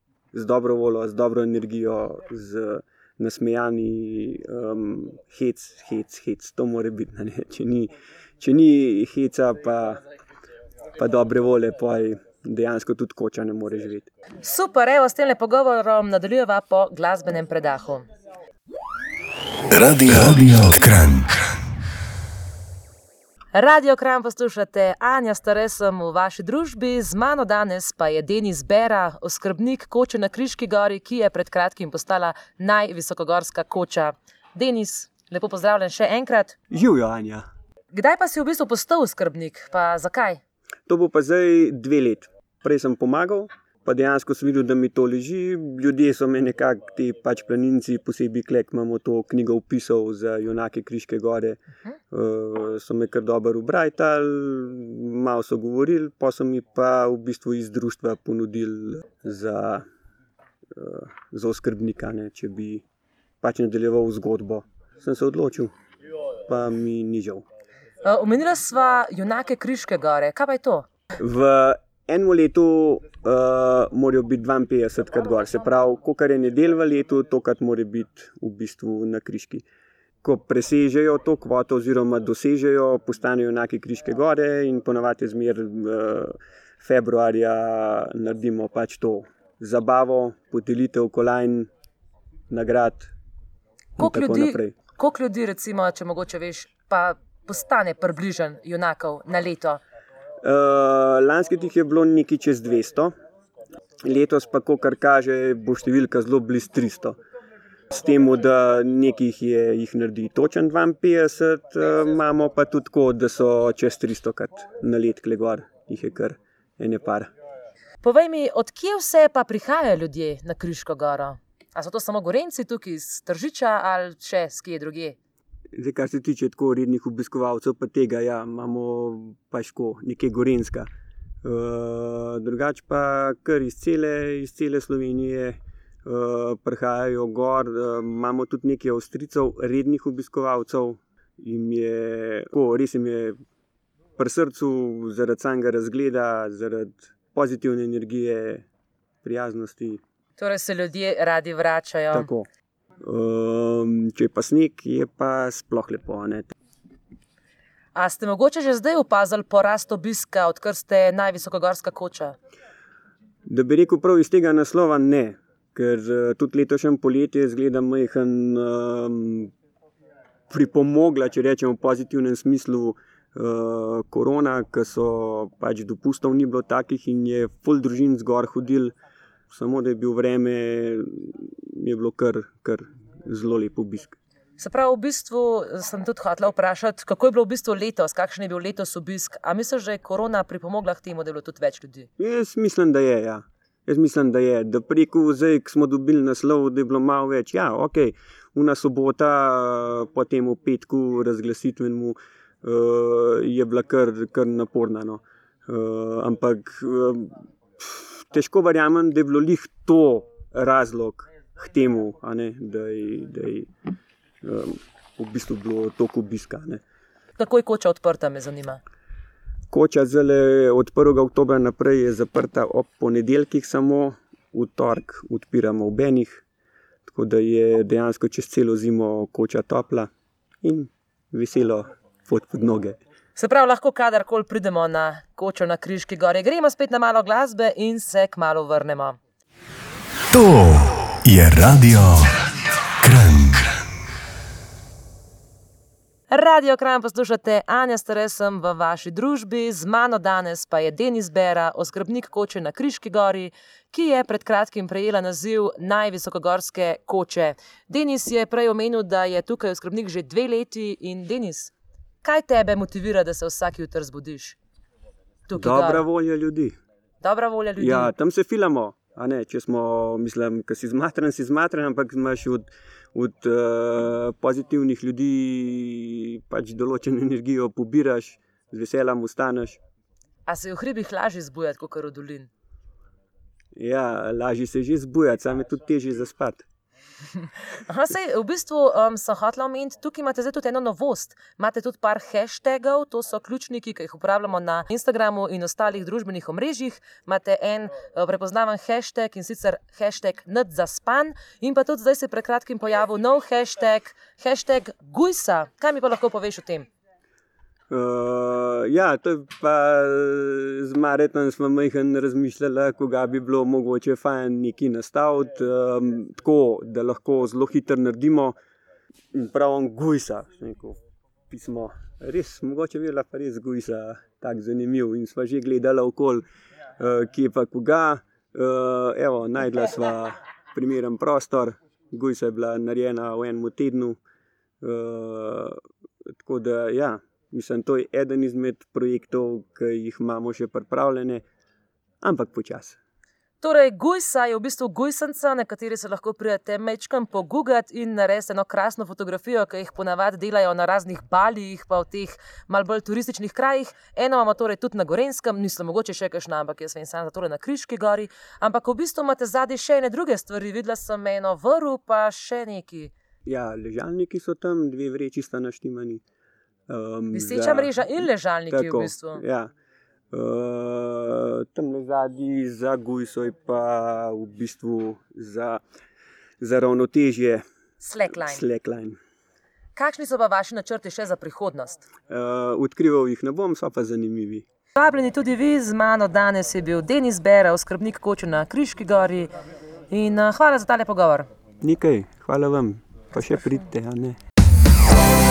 z dobro voljo, z dobro energijo, z nasmejani, um, hec, hec, hec, to mora biti. Če ni, če ni heca, pa, pa dobre volje, pa je dejansko tudi koča ne more živeti. Super, evo s tem pogovorom nadaljujeva po glasbenem predahu. Radio, Radio Kran. Radio Kran poslušate, Anja Stare sem v vaši družbi, z mano danes pa je Denis Bera, oskrbnik koče na Kriški gori, ki je pred kratkim postala najvisokogorska koča. Denis, lepo pozdravljen še enkrat. Živijo, Anja. Kdaj pa si v bistvu postal skrbnik, pa zakaj? To bo pa zdaj dve leti. Prej sem pomagal, pa dejansko sem videl, da mi to leži. Ljudje so me nekako, ti pač planinci, posebej klek, imamo to knjigo opisal za junake Kriške gore. Uh, so me kar dobro ubrajali, malo so govorili, pa so mi pa v bistvu iz društva ponudili za, uh, za oskrbnika, ne, če bi pač nadaljeval zgodbo. Sem se odločil, pa mi ni žal. Eh, omenila sva junake Kriške gore. Kaj pa je to? V enem letu uh, morajo biti 52 krat gor, se pravi, koliko je nedel v letu, tokrat mora biti v bistvu na Kriški. Ko presežejo to kvoto, oziroma dosežejo, postanejo junaki Kriške gore in ponavadi zmer uh, februarja naredimo pač to zabavo, podelitev kolajn, nagrad. Koliko ljudi, kolik ljudi, recimo, če mogoče veš, pa postane približen junakov na leto? Uh, lanski tih je bilo nekaj čez 200, letos pa, kar kaže, bo številka zelo blizu 300. S tem, da nekaj je jih naredi točen 52, uh, imamo pa tudi tako, da so čez 300 krat na let, klegor jih je kar ene par. Povej mi, odkje vse pa prihajajo ljudje na Križko goro? A so to samo gorenci tukaj iz Tržiča ali še skje druge? Zdaj, kar se tiče tako rednih obiskovalcev, pa tega ja, imamo pač ko nekaj gorenska. Uh, drugače pa kar iz cele, iz cele Slovenije uh, prihajajo gor, uh, imamo tudi nekaj avstricov, rednih obiskovalcev. Je, ko, res jim je pri srcu, zaradi samega razgleda, zaradi pozitivne energije, prijaznosti. Torej se ljudje radi vračajo. Tako. Um, če je pa sneg, je pa sploh lepo. Ne? A ste mogoče že zdaj opazili porast obiska, odkar ste najvisokogorska koča? Da bi rekel prav iz tega naslova, ne. Ker uh, tudi letošnjem poletju zgleda majhen um, pripomogla, če rečemo v pozitivnem smislu, uh, korona, ker so pač dopustov ni bilo takih in je full družin zgor hodil, samo da je bil vreme, je bilo kar, kar zelo lep obisk. Se pravi, v bistvu sem tudi hotel vprašati, kako je bilo v bistvu letos, kakšen je bil letos obisk. A misliš, da je korona pripomogla k temu, da je bilo tudi več ljudi? Jaz mislim, da je. Ja. Jaz mislim, da je, da preko zdaj, ko smo dobili naslov, da je bilo malo več. Ja, ok, una sobota, po tem petku razglasitvenemu, uh, je bila kar, kar naporna. No. Uh, ampak uh, težko verjamem, da je bilo lih to razlog k temu, ne, da je um, v bistvu bilo toliko obiska. Ne. Kako je koča odprta, me zanima. Koča zele od 1. oktobra naprej je zaprta ob ponedeljkih, samo v torek odpiramo ob enih, tako da je dejansko čez celo zimo koča topla in veselo pot pod noge. Se pravi, lahko kadarkoli pridemo na kočo na Križki gori, gremo spet na malo glasbe in se k malu vrnemo. To je radio. Radio Kram poslušate, Anja Staresem v vaši družbi, z mano danes pa je Denis Bera, oskrbnik koče na Križki gori, ki je pred kratkim prejela naziv najvisokogorske koče. Denis je prej omenil, da je tukaj oskrbnik že dve leti in Denis, kaj tebe motivira, da se vsak jutr zbudiš? Tukaj Dobra gor. volja ljudi. Dobra volja ljudi. Ja, tam se filamo. A Ne, če smo, mislim, ki si zmatren, si zmatren, ampak imaš od, od uh, pozitivnih ljudi pač določeno energijo, pobiraš, z veseljem ustaneš. A se v hribih lažje zbujati kot v dolini? Ja, lažje se že zbujati, sam je tudi težje zaspati. Aha, sej, v bistvu um, sem hotel omeniti, tukaj imate tudi eno novost. Imate tudi par hashtagov, to so ključniki, ki jih uporabljamo na Instagramu in ostalih družbenih omrežjih. Imate en uh, prepoznaven hashtag in sicer hashtag nadzaspan, in pa tudi zdaj se je pred kratkim pojavil nov hashtag, hashtag Gujsa. Kaj mi pa lahko poveš o tem? Uh, ja, to je pa eh, z Maretom smo majhen razmišljali, koga bi bilo mogoče fajn neki nastaviti, um, tako da lahko zelo hitro naredimo. In prav on gujsa, neko pismo. Res, mogoče bi bila pa res gujsa, tako zanimiv. In sva že gledala okol, uh, kje pa koga. Uh, evo, najdla sva primeren prostor, gujsa je bila narejena v enem tednu. Uh, tako da, ja. Mislim, to je eden izmed projektov, ki jih imamo še pripravljene, ampak počasi. Torej, Gujsa je v bistvu Gujsenca, na kateri se lahko pridete mečkam pogugati in narediti eno krasno fotografijo, ki jih ponavadi delajo na raznih balijih, pa v teh mal bolj turističnih krajih. Eno imamo torej tudi na Gorenskem, nisem mogoče še kakšna, ampak jaz vem samo za torej na Kriški gori. Ampak v bistvu imate zadnji še ene druge stvari, videla sem eno vrv, pa še neki. Ja, ležalniki so tam, dve vreči sta naštimani. Um, Viseča mreža in ležalniki tako, v bistvu. Ja. Uh, tam na zadnji za Gujso je pa v bistvu za, za ravnotežje Slackline. slackline. Kakšni so pa vaši načrti še za prihodnost? Uh, odkrival jih ne bom, so pa zanimivi. Vabljeni tudi vi, z mano danes je bil Denis Bera, oskrbnik koče na Kriški gori. In uh, hvala za tale pogovor. Nekaj, hvala vam, pa še pridite,